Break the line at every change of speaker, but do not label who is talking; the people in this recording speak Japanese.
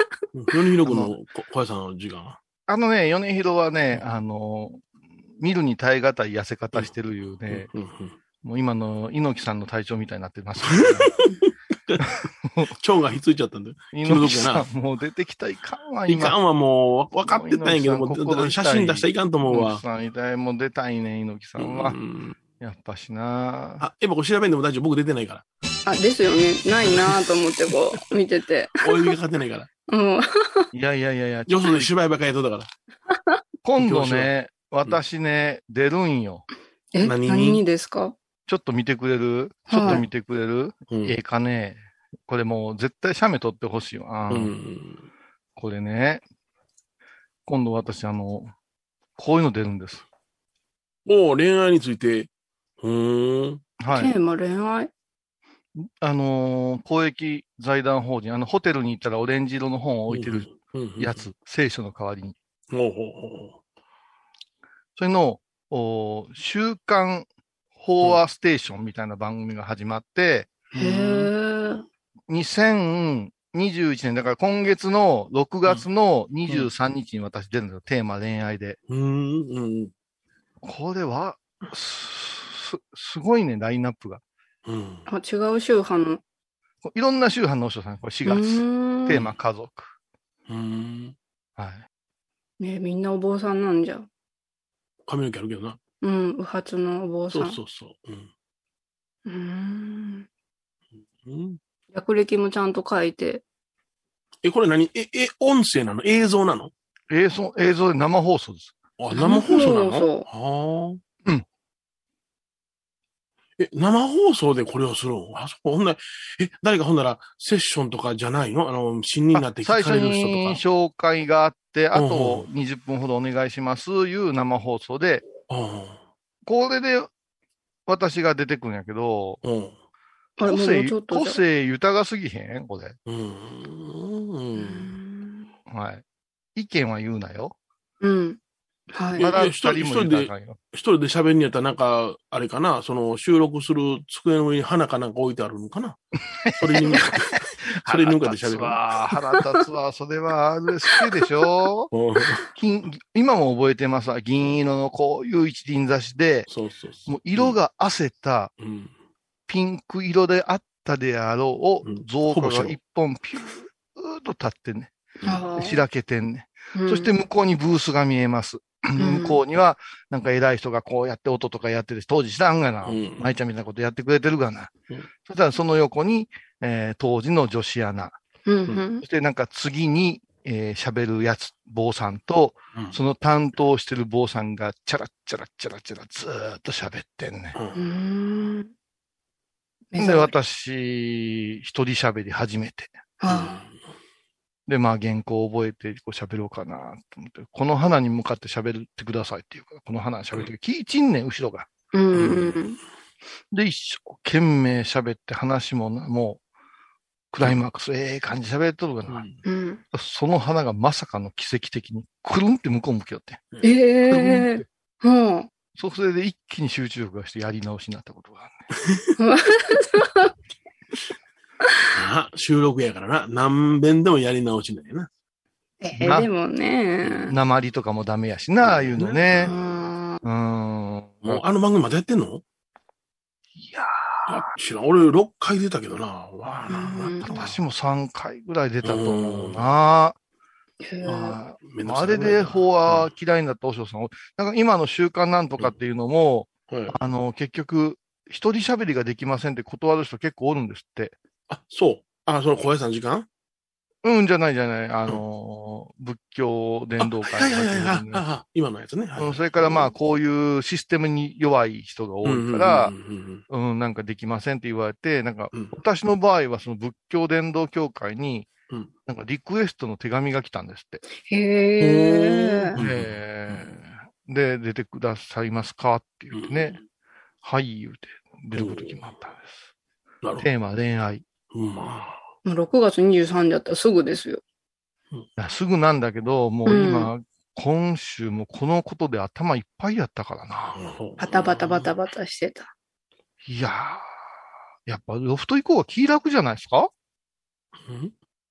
米広君のこ小林さんの時間は
あのね、米広はね、あの、見るに耐え難い痩せ方してるいうね、
うんうん
もう今の猪木さんの体調みたいになってます。
腸がひっついちゃったんで。
猪木さん、もう出てきたいかんわ、
いか
今。
んはもうわ分かってたんやけど、
もう
も
猪木さん
う写真出したらいかんと思う
猪
わ
木。さん、遺体も出たいね、猪木さんは
う。ん
やっぱしな
あ、エヴァこれ調べんでも大丈夫。僕出てないから。
あ、ですよね。ないなぁと思って、こう、見てて。
お湯がかかってない から。
もう、
いやいやいやいや、
よそで芝居ばっかりやっとったから。
今度ね、私ね、出るんよ。
え、
何に
何にですか
ちょっと見てくれるち
はい
ょっと見てくれる、
うん
ええかねこれもう絶対写メ撮ってほしいわ、
うん。
これね。今度私、あの、こういうの出るんです。
もう恋愛について。うーん。
は
テ
い
ー。マ恋愛
あのー公益財団法人、あの、ホテルに行ったらオレンジ色の本を置いてるやつ、聖書の代わりに。
うん。ほうほう
それの、おー週刊法話ステーションみたいな番組が始まって、
へぇ
2021年、だから今月の6月の23日に私出るんですよ。テーマ恋愛で。
ほう。うん。うん。
これは、す、すごいね、ラインナップが。
うん。
あ、違う宗派の。
こういろんな宗派のお師匠さん、これ4
う
月。
ーん
テーマ家族。
うん。
はい。
ねみんなお坊さんなんじゃ。
髪の毛あるけどな。
うん、右発のお坊さん。
そうそうそう。うん
うーん。
うん。
略歴もちゃんと書いて。
え、これ何え、え、音声なの映像なの
映像、映像で生放送です。
あ、生放送な
生放
のはあ。
うん。
え、生放送でこれをするのあ、そこ、ほんなら、え、誰かほんなら、セッションとかじゃないのあの、新人になって聞
最
か
初
れる
に
人とか。
紹介があって、あ
うん
と20分ほどお願いします、いう生放送で、
ああ
これで私が出てくるんやけど、
うん。
あれ
個
もう
性、
ちょっと
個
じゃ
性豊かすぎへんこれ。
うん。
はい。意見は言うなよ。
うん。はい。
まだ
え
二人も言うたらあかんよ。
一人で喋んやったらなんか、あれかな、その収録する机の上に花かなんか置いてあるのかな。それに向かって、それに向かって喋る。
腹立つわ、腹立つわ、それは RSK でしょ
うん
金今も覚えてますわ。銀色のこういう一輪差しで、
そうそうそ
もう色が褪せた
う。うん。
ピンク色であったであろ
うん
う
ほ
造花
ぼ
が
白
一本ピューっと立ってね、
あー
開けてんね。
うん
そして向こうにブースが見えます。向こうには、なんか偉い人がこうやって音とかやってるし、当時知らんがな、
うん
舞ちゃんみたいなことやってくれてるがな
うん。
そしたらその横に、えー当時の女子アナ、
うんうん
そしてなんか次に、えー喋るやつ、坊さんと、
うん
その担当してる坊さんが、チャラッチャラッチャラッチャラずーっと喋ってんね。
うーん。目
で、
覚め
私、一人喋り始めて。
あ
で、まあ原稿を覚えて、こう喋ろうかなと思って、この花に向かって喋ってくださいっていうから、この花に喋って、聞いちんねん、後ろが。
ーうんうん。
で、一生懸命喋って話もな、もう、クライマックス、ええ感じで喋っとるかな。
うん。
その花がまさかの奇跡的に、くるんって向こう向きよって。
え
くるんっ
え
て。
ー。も
そう、それで一気に集中力がしてやり直しになったことがあるね。
なあ収録やからな。何遍でもやり直しなんやな。
う。え
な
ー、でもね。
鉛とかもダメやしな、ああいうのね。
あ
うーん。
もうあの番組まだやってんの
いや
あ知らん。俺6回出たけどな。わあな。
ー
私も3回ぐらい出たと思うな。
うん
はい
めんどくさい
あれ
な
で法は嫌いになった和尚さん、なんか今の習慣なんとかっていうのも、
うんはい
あの、結局、一人喋りができませんって断る人結構おるんですって。
あ、そう。あ、その小屋さん時間
うん、じゃないじゃない。あの、仏教伝道会
あはい
と
はいはい
かです
はい
ね
ああ今のやつね。はい
うんそれからまあ、こういうシステムに弱い人が多いから
うん、うんうんうん
うん、なんかできませんって言われて、なんか
うん、
私の場合はその仏教伝道協会に
うん、
なんかリクエストの手紙が来たんですって。
へえ。
うん
えーで、出てくださいますかって言ってね、はい、言うて出ること決まったんです。
なるほど
テーマ恋愛。。
うんまあ
もう6月23日だったらすぐですよ。
いやすぐなんだけど、もう今、今週もこのことで頭いっぱいやったからな。
バタバタバタバタしてた。
いやー、やっぱロフト以降は気楽じゃないですか
うん